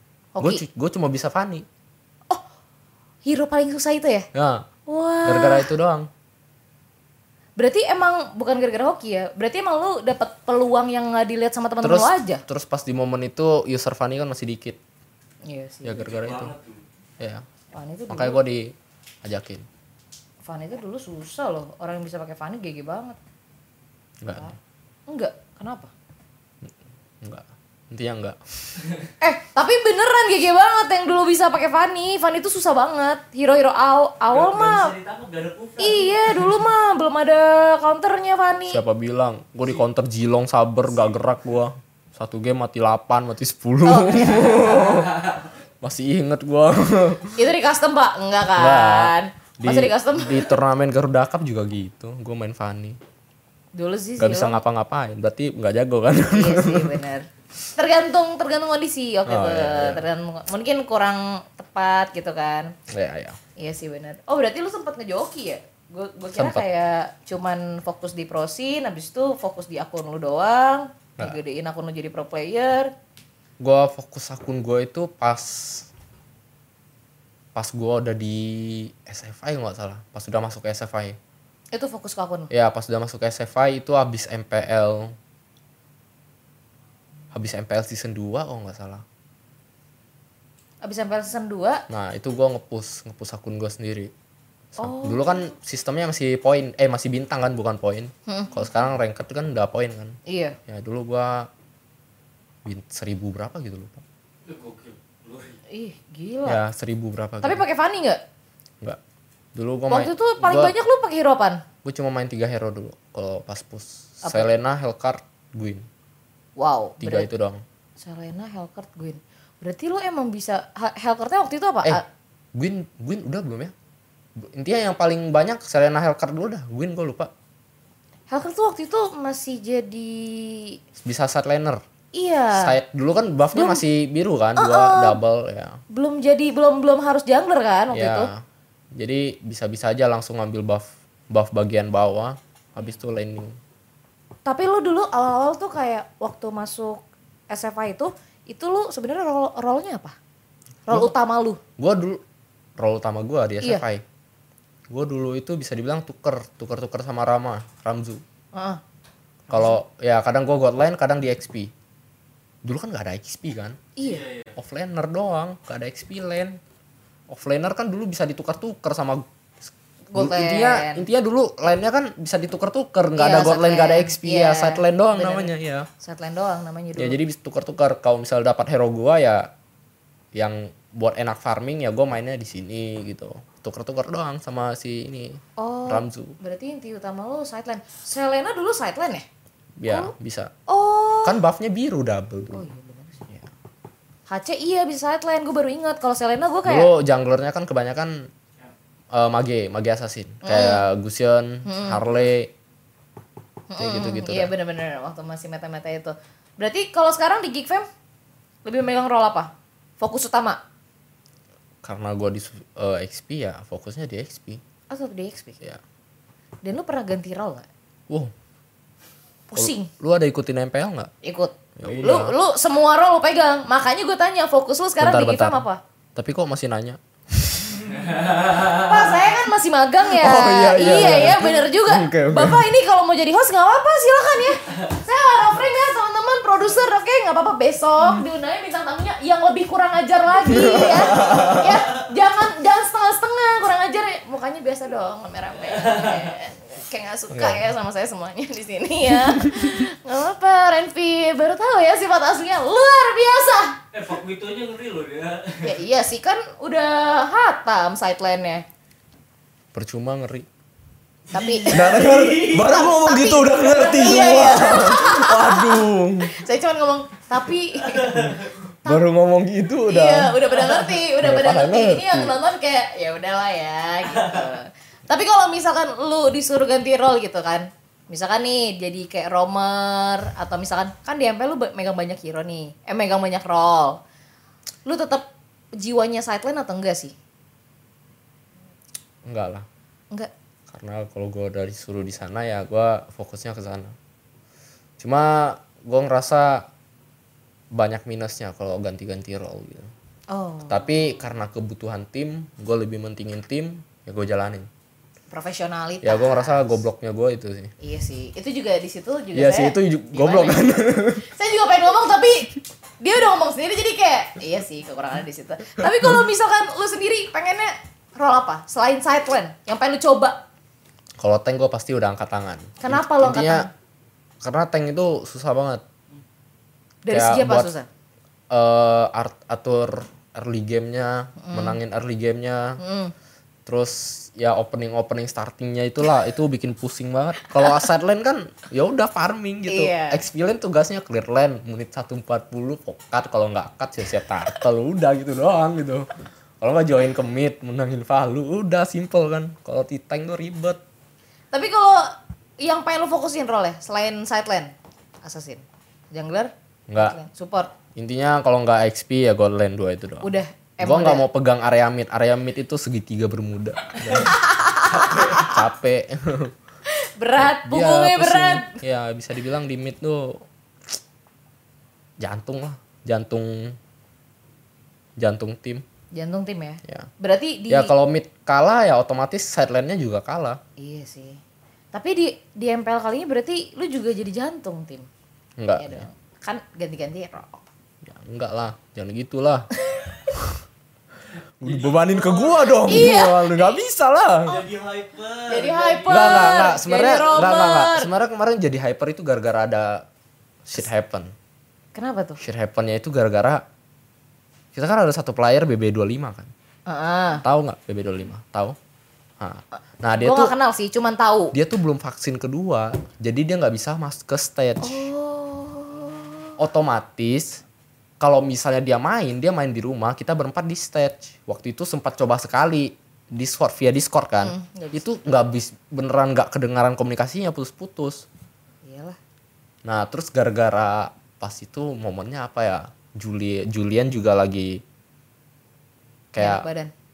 gue Hoki. cuma bisa Fani hero paling susah itu ya ya wah gara-gara itu doang berarti emang bukan gara-gara hoki ya berarti emang lu dapat peluang yang nggak dilihat sama teman-teman terus lu aja terus pas di momen itu user Fani kan masih dikit iya sih ya gara-gara itu Banget dulu. ya Fanny itu makanya dulu, gue diajakin Fanny itu dulu susah loh orang yang bisa pakai Fanny GG banget enggak enggak kenapa enggak intinya enggak Eh, tapi beneran gege banget yang dulu bisa pakai Fanny. Fanny itu susah banget. Hero-hero aw- awal Nggak- nggak mah. bisa ditangkap, nggak ada kufran. Iya, dulu mah belum ada counternya Fanny. siapa bilang gue di counter Jilong sabar gak gerak gue satu game mati 8 mati 10 Oh. masih inget gue Itu di custom, Pak. Enggak Enggak. kan? di, Masa di custom? di turnamen Garuda Cup juga gitu gue main Fanny Dulu sih gak bisa Zero. ngapa-ngapain berarti gak jago kan Iya sih, bener. Tergantung tergantung kondisi. Oke, Oh, Pak. iya, iya. tergantung mungkin kurang tepat gitu kan. ya ya Iya sih bener. Oh, berarti lu sempat ngejoki ya? Gue gue kira Sempet. kayak cuman fokus di prosin, habis itu fokus di akun lu doang, Nah. ngegedein akun lu jadi pro player. gue fokus akun gue itu pas pas gue udah di SFI nggak salah pas udah masuk ke SFI Itu fokus ke akun. lu? ya pas udah masuk ke SFI itu habis MPL habis MPL season 2 oh nggak salah Abis sampai season 2, Nah itu gua ngepus ngepus akun gua sendiri. Oh. Sam- Dulu kan sistemnya masih poin, eh masih bintang kan bukan poin. Hmm. Kalau sekarang ranked kan udah poin kan. iya. Ya dulu gua bin, seribu berapa gitu lupa. Lu gokil. Lu Ih, gila. Ya seribu berapa. Tapi gitu. pakai Fanny nggak? Enggak. Dulu gua main. Waktu itu paling gua, banyak lu pakai hero apaan? Gua cuma main tiga hero dulu. Kalau pas push Selena, Hellcard, Gwyn. Wow, Tiga berarti itu doang. Selena, Hellcurt, Gwyn. Berarti lu emang bisa Ha- Hellcurtnya waktu itu apa? Eh, A- Gwyn, Gwyn udah belum ya? Intinya yang paling banyak Selena, Hellcard dulu dah. Gwyn gua lupa. Hellcurt tuh waktu itu masih jadi Bisa sideliner. iya, Side dulu kan buffnya masih biru kan, Eh, dua double ya. belum jadi belum belum harus jungler kan waktu ya. itu. Jadi bisa-bisa aja langsung ngambil buff buff bagian bawah, habis itu landing. Tapi lu dulu awal-awal tuh kayak waktu masuk SFA itu, itu lu sebenarnya role role-nya apa? Role utama lu. Gua dulu role utama gua di Iya. SFI. Gua dulu itu bisa dibilang tuker, tuker-tuker sama Rama, Ramzu. Heeh. Kalau ya kadang gua god lane, kadang di XP. Dulu kan nggak ada XP kan? Iya. Offlaner doang, nggak ada XP lane. Offlaner kan dulu bisa ditukar-tukar sama Gold lane. intinya intinya dulu lainnya kan bisa ditukar-tukar nggak Iya, ada gold side lane nggak ada lane. XP Iya, ya side lane doang bener. namanya ya Sideline doang namanya dulu. ya jadi bisa tukar-tukar kalau misal dapat hero gua ya yang buat enak farming ya gua mainnya di sini gitu tukar-tukar doang sama si ini oh, Ramzu berarti inti utama lo sideline. Selena dulu sideline ya? ya bisa Oh. kan buffnya biru double Oh dulu iya benar sih. Iya. HC iya bisa sideline, gue baru ingat kalau Selena gue kayak dulu junglernya kan kebanyakan eh, mage mage assassin kayak Gusion Harley kayak gitu-gitu Iya dah. bener-bener waktu masih meta-meta itu. Berarti kalau sekarang di Geek Fam lebih megang role apa? Fokus utama karena gua di eh, XP ya fokusnya di XP atau di XP? ya Dan lu pernah ganti role gak? wow Pusing lu ada ikutin MPL nggak ikut. Ya Lu udah. lu semua role lu pegang. Makanya gue tanya fokus lu sekarang di Geek Bentar-bentar. Fam apa? tapi kok masih nanya Pak, saya kan masih magang ya. Oh, iya, iya, iya, iya. ya, bener juga. Oke, oke. Bapak ini kalau mau jadi host nggak apa-apa, silakan ya. Saya offering ya teman-teman produser, oke nggak apa-apa besok diundangnya bintang tamunya yang lebih kurang ajar lagi ya. ya jangan jangan setengah-setengah kurang ajar ya. Mukanya biasa dong, rame-rame. Kayak nggak suka ya Iya. sama saya semuanya di sini ya. Nggak apa-apa, Renvi baru tahu ya sifat aslinya luar biasa. Eh, Pak Wito aja ngeri loh dia. Ya iya sih kan udah hatam sideline-nya. percuma ngeri Tapi baru ngomong Tapi- gitu udah ngerti Iya, semua iya. waduh saya cuma ngomong tapi baru ngomong gitu udah iya udah pada ngerti udah Udah pada pada ngerti ini yang ngerti. nonton kayak ya udahlah ya gitu tapi kalau misalkan lu disuruh ganti role gitu kan misalkan nih jadi kayak romer atau misalkan kan di MP lu ba- megang banyak hero nih eh megang banyak role lu tetap jiwanya sideline atau enggak sih enggak lah enggak karena kalau gue dari suruh di sana ya gua fokusnya ke sana cuma gue ngerasa banyak minusnya kalau ganti-ganti role gitu oh tapi karena kebutuhan tim gue lebih mentingin tim ya gue jalanin profesionalitas ya gue ngerasa gobloknya gue itu sih iya sih itu juga di situ juga Iya sih saya itu ju- gimana goblok ya? kan saya juga pengen ngomong tapi dia udah ngomong sendiri jadi kayak iya sih kekurangannya di situ tapi kalau misalkan lu sendiri pengennya role apa selain sideline yang pengen lu coba kalau tank gue pasti udah angkat tangan Kenapa lo angkat Intinya, tangan? karena tank itu susah banget dari Kayak segi apa Ya, buat- susah eh art- atur early gamenya menangin early gamenya Hmm. terus ya opening opening startingnya itulah itu bikin pusing banget kalau asset lane kan ya udah farming gitu Iya. XP lane tugasnya clear lane menit 140 pokat kalau nggak cut ya siap siap turtle udah gitu doang gitu kalau nggak join ke mid menangin value udah simple kan kalau di tank tuh ribet tapi kalau yang pengen lu fokusin role selain sideline assassin jungler Iya. nggak support intinya kalau nggak XP ya gold lane dua itu doang udah gue emang nggak udah. mau pegang area mid area mid itu segitiga bermuda capek berat Dia punggungnya pusing. berat ya bisa dibilang di mid tuh jantung lah jantung jantung tim jantung tim ya ya berarti di ya kalau mid kalah ya otomatis sideline-nya juga kalah iya sih tapi di di MPL kali ini berarti lu juga jadi jantung tim enggak Iya dong kan ganti-ganti role ya, enggak lah jangan gitulah bebanin ke gua dong iya. nggak bisa lah Oh. Jadi hyper. jadi hyper Enggak, enggak, enggak. Sebenarnya jadi enggak, enggak, enggak. romer. Sebenarnya kemarin jadi hyper itu gara-gara ada shit happen. kenapa tuh Shit happennya itu gara-gara kita kan ada satu player BB25 kan. Heeh. Tahu nggak BB25? Tahu? Nah, nah dia gue tuh gak kenal sih cuman tahu dia tuh belum vaksin kedua. Jadi dia nggak bisa masuk ke stage. Oh. Otomatis kalau misalnya dia main, dia main di rumah, kita berempat di stage. Waktu itu sempat coba sekali Discord via Discord kan. Hmm, nggak bisa. itu nggak bis beneran nggak kedengaran komunikasinya putus-putus. iyalah Nah, terus gara-gara pas itu momennya apa ya? Juli Julian juga lagi kayak kayak badan